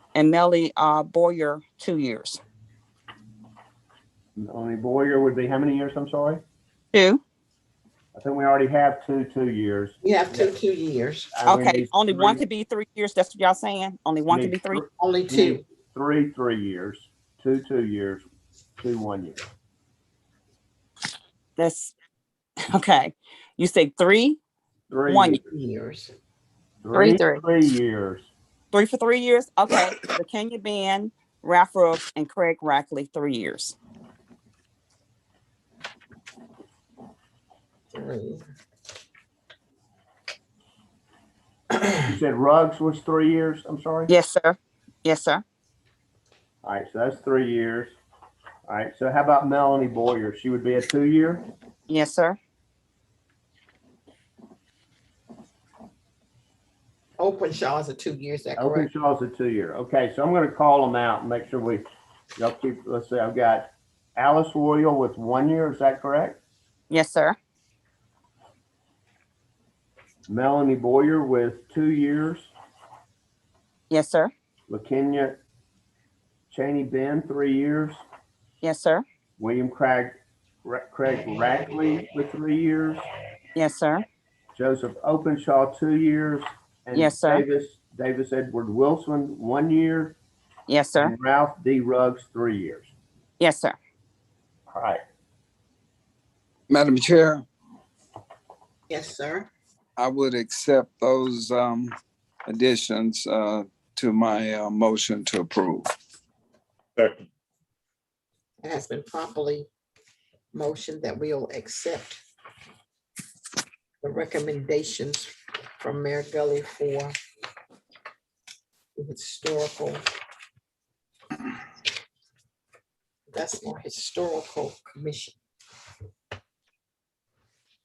and Melly uh, Boyer two years. Melanie Boyer would be how many years, I'm sorry? Two. I think we already have two, two years. You have two, two years, Uh, we Okay, need only one three- could be three years. That's what y'all saying. Only one could need be three. only two. Three, three years, two, two years, two, one year. That's okay. You say three, Three, One year. Years. three, Three, three years. three for three years. Okay, LaKenya Band, Ralph Rooks, and Craig Rackley three years. Three. You said Ruggs was three years, I'm sorry? Yes, sir. Yes, sir. All right, so that's three years. All right, so how about Melanie Boyer? She would be a two-year? Yes, sir. Open Shaw's a two years, is that correct? Openshaw's a two-year. Okay, so I'm gonna call them out and make sure we, y'all keep, let's see, I've got Alice Royal with one year, is that correct? Yes, sir. Melanie Boyer with two years, Yes, sir. LaKenya Cheney Ben, three years, Yes, sir. William Craig, Ra- Craig Rackley with three years, Yes, sir. Joseph Openshaw, two years, and Yes, sir. Davis, Davis Edward Wilson, one year, Yes, sir. and Ralph D. Ruggs, three years. Yes, sir. All right, Madam Chair, Yes, sir. I would accept those um, additions uh, to my uh, motion to approve. It has been properly motioned that we'll accept the recommendations from Mayor Gully for the historical. That's more historical commission.